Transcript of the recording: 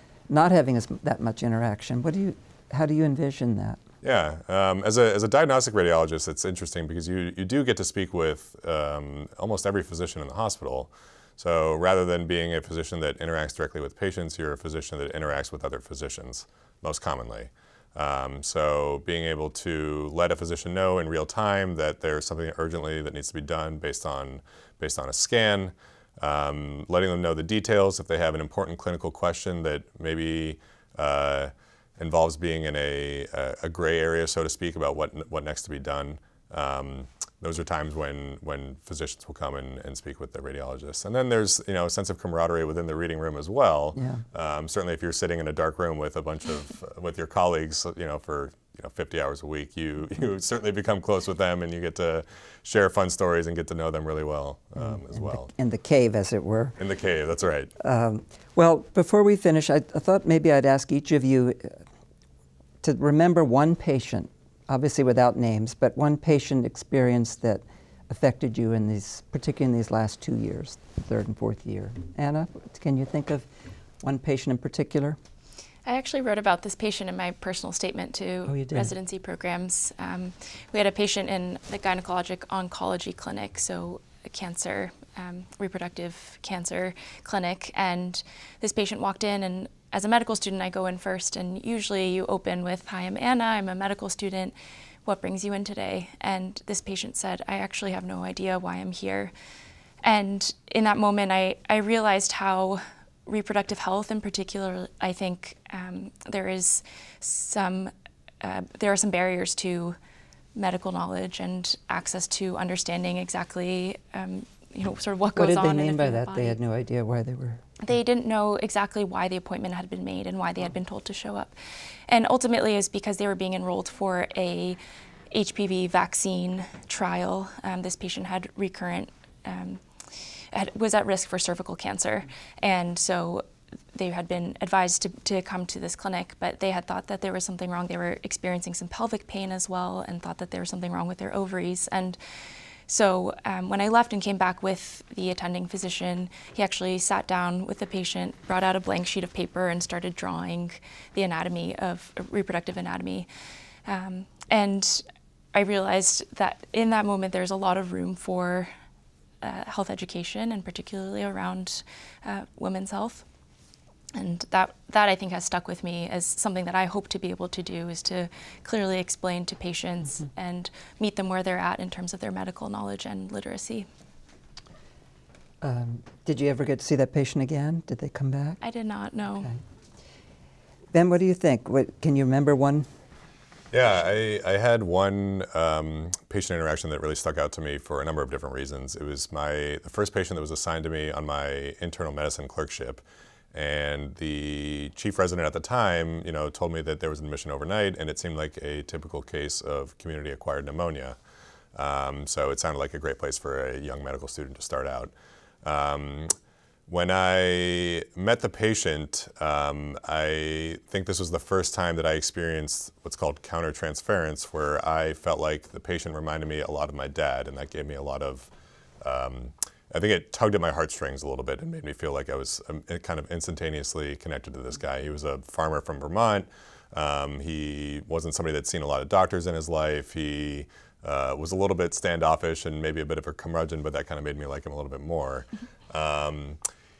not having as, that much interaction. What do you, how do you envision that? Yeah, um, as, a, as a diagnostic radiologist, it's interesting because you, you do get to speak with um, almost every physician in the hospital. So rather than being a physician that interacts directly with patients, you're a physician that interacts with other physicians, most commonly. Um, so being able to let a physician know in real time that there's something urgently that needs to be done based on, based on a scan, um, letting them know the details if they have an important clinical question that maybe uh, involves being in a, a, a, gray area, so to speak, about what, what next to be done. Um, those are times when, when physicians will come and, and speak with the radiologists. And then there's you know, a sense of camaraderie within the reading room as well. Yeah. Um, certainly if you're sitting in a dark room with a bunch of, with your colleagues, you know, for you know, 50 hours a week, you, you certainly become close with them and you get to share fun stories and get to know them really well um, as in well. The, in the cave, as it were. In the cave, that's right. Um, well, before we finish, I, I, thought maybe I'd ask each of you to remember one patient obviously without names, but one patient experience that affected you in these, particularly in these last two years, third and fourth year. Anna, can you think of one patient in particular? I actually wrote about this patient in my personal statement to oh, residency programs. Um, we had a patient in the gynecologic oncology clinic, so a cancer, um, reproductive cancer clinic, and this patient walked in and as a medical student, I go in first, and usually you open with, Hi, I'm Anna, I'm a medical student. What brings you in today? And this patient said, I actually have no idea why I'm here. And in that moment, I, I realized how reproductive health in particular, I think um, there is some, uh, there are some barriers to medical knowledge and access to understanding exactly, um, you know, sort of what goes on. What did they mean by that? Body. They had no idea why they were they didn't know exactly why the appointment had been made and why they had been told to show up. And ultimately, it was because they were being enrolled for a HPV vaccine trial. Um, this patient had recurrent, um, had, was at risk for cervical cancer. And so they had been advised to, to come to this clinic, but they had thought that there was something wrong. They were experiencing some pelvic pain as well and thought that there was something wrong with their ovaries. And so um, when I left and came back with the attending physician, he actually sat down with the patient, brought out a blank sheet of paper, and started drawing the anatomy of uh, reproductive anatomy. Um, and I realized that in that moment, there's a lot of room for uh, health education, and particularly around uh, women's health and that that I think has stuck with me as something that I hope to be able to do is to clearly explain to patients mm -hmm. and meet them where they're at in terms of their medical knowledge and literacy. Um, did you ever get to see that patient again? Did they come back? I did not know. Okay. Ben, what do you think? What, can you remember one? Yeah, I, I had one um, patient interaction that really stuck out to me for a number of different reasons. It was my the first patient that was assigned to me on my internal medicine clerkship, and the chief resident at the time, you know, told me that there was an admission overnight, and it seemed like a typical case of community-acquired pneumonia. Um, so it sounded like a great place for a young medical student to start out. Um, when I met the patient, um, I think this was the first time that I experienced what's called countertransference, where I felt like the patient reminded me a lot of my dad, and that gave me a lot of, um, I think it tugged at my heartstrings a little bit and made me feel like I was um, kind of instantaneously connected to this guy. He was a farmer from Vermont. Um, he wasn't somebody that's seen a lot of doctors in his life. He uh, was a little bit standoffish and maybe a bit of a curmudgeon, but that kind of made me like him a little bit more. Um,